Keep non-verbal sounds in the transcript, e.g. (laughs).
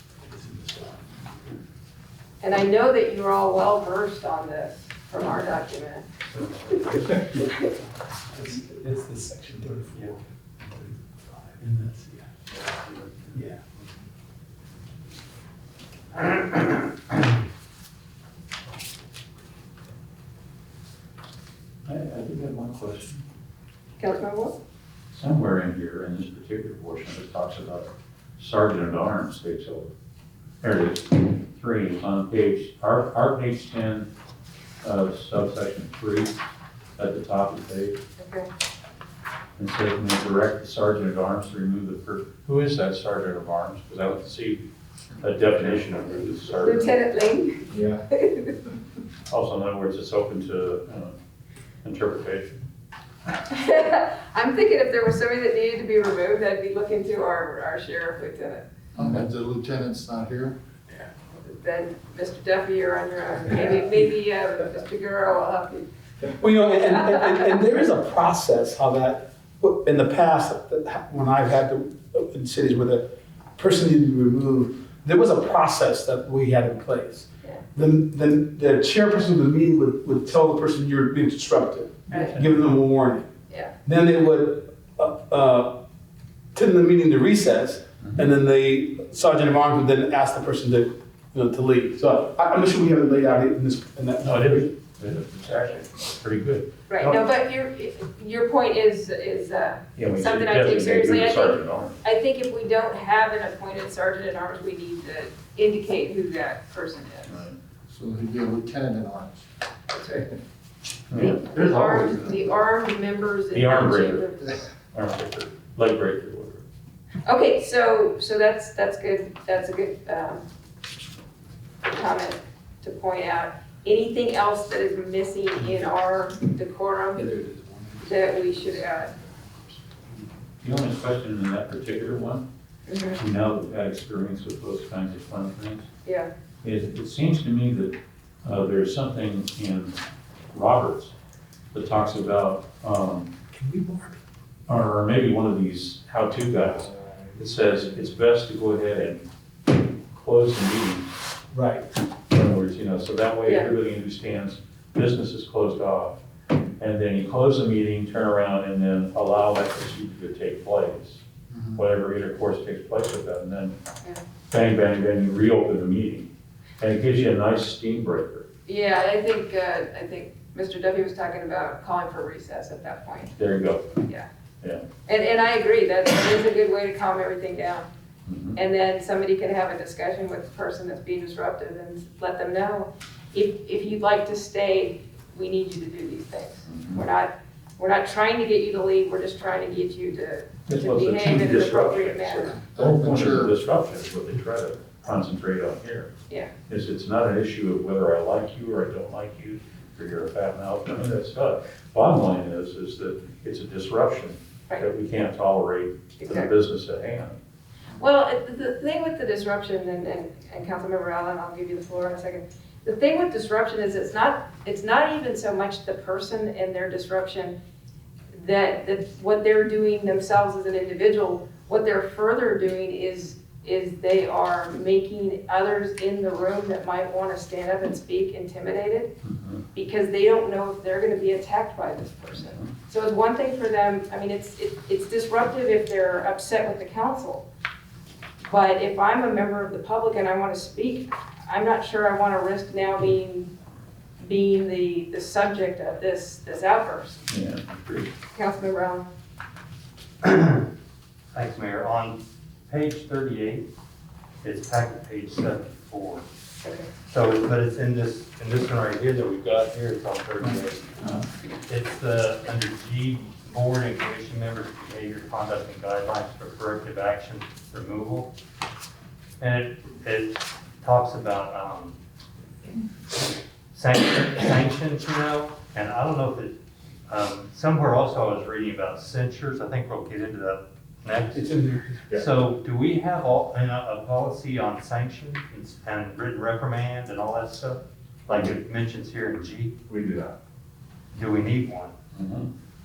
And I know that you're all well versed on this from our document. It's, it's the section thirty-four. And that's, yeah. Yeah. I, I did have one question. Councilmember Wolf? Somewhere in here, in this particular portion, it talks about sergeant at arms takes over. There it is, three, on page, our, our page ten, uh, subsection three, at the top of the page. Okay. And so can we direct the sergeant at arms to remove the per, who is that sergeant at arms? Because I would see a definition of who the sergeant. Lieutenant Ling? Yeah. Also, in other words, it's open to, uh, interpretation. (laughs) I'm thinking if there was somebody that needed to be removed, I'd be looking to our, our sheriff lieutenant. And the lieutenant's not here? Then, Mr. Duffy, you're on your own. Maybe, maybe, uh, Mr. Guerrero will help you. Well, you know, and, and, and, and there is a process how that, in the past, when I've had to, in cities where the person needed to be removed, there was a process that we had in place. Yeah. Then, then the chairperson of the meeting would, would tell the person you're being disruptive, Right. giving them a warning. Yeah. Then they would, uh, uh, tend the meeting to recess, and then the sergeant of arms would then ask the person to, you know, to leave. So I, I'm not sure we have it laid out in this, in that. No, it is, it's actually pretty good. Right, no, but your, your point is, is, uh, Yeah, we should Something I take designate who seriously, the I think- sergeant at arms I think if we don't have an appointed sergeant at arms, we need to indicate who that person is. So he'd be a lieutenant in arms. That's right. Yeah. The- The armed, the armed members. in The armed township raider. of the- Or breaker, leg breaker, whatever. Okay, so, so that's, that's good, that's a good, um, comment to point out. Anything else that is missing in our decorum that we should add? The only question in that particular one, Mm-hmm. you know, we've had experience with those kinds of fun things. Yeah. It, it seems to me that, uh, there's something in Roberts that talks about, um, Can we borrow? or maybe one of these how-to guides. It says it's best to go ahead and close the meeting. Right. In other words, you know, so that way Yeah. everybody understands business is closed off. And then you close the meeting, turn around, and then allow that procedure to take place. whatever intercourse takes place with them, and then Yeah. bang, bang, bang, you reopen the meeting. And it gives you a nice steam breaker. Yeah, I think, uh, I think Mr. Duffy was talking about calling for recess at that point. There you go. And, and I agree, that that is a good way to calm everything down. Mhm. And then somebody can have a discussion with the person that's being disruptive and let them know, if, if you'd like to stay, we need you to do these things. Mm-hmm. We're not, we're not trying to get you to leave, we're just trying to get you to This to was a behave team in an appropriate disruption. manner. The whole point of Sure. the disruption is what they try to concentrate on here. Yeah. Is it's not an issue of whether I like you or I don't like you, or you're a fat mouth, none of that stuff. Bottom line is, is that it's a disruption Right. that we can't tolerate to the Exactly. business at hand. Well, it- the the thing with the disruption, and, and, and Councilmember Allen, I'll give you the floor in a second. The thing with disruption is it's not, it's not even so much the person and their disruption that, that what they're doing themselves as an individual, what they're further doing is, is they are making others in the room that might want to stand up and speak intimidated Mm-hmm. because they don't know if they're gonna be attacked by this person. So it's one thing for them, I mean, it's, it- it's disruptive if they're upset with the council. But if I'm a member of the public and I wanna speak, I'm not sure I wanna risk now being, being the, the subject of this, this outburst. Yeah, agreed. Councilmember Allen? Thanks, Mayor. On page thirty-eight, it's packet page seventy-four. So, but it's in this, in this one right here that we've got here, it's on thirty-eight. It's, uh, under G, board and commission members' behavior, conduct, and guidelines for corrective action removal. And it, it talks about, um, sanction- sanctions, you know, and I don't know if it, um, somewhere also I was reading about censures. I think we'll get into that next. It's in there. Yeah. So do we have all, and a, a policy on sanction and s- and written reprimand and all that stuff? Like it mentions here in G, We do that. do we need one? Mhm.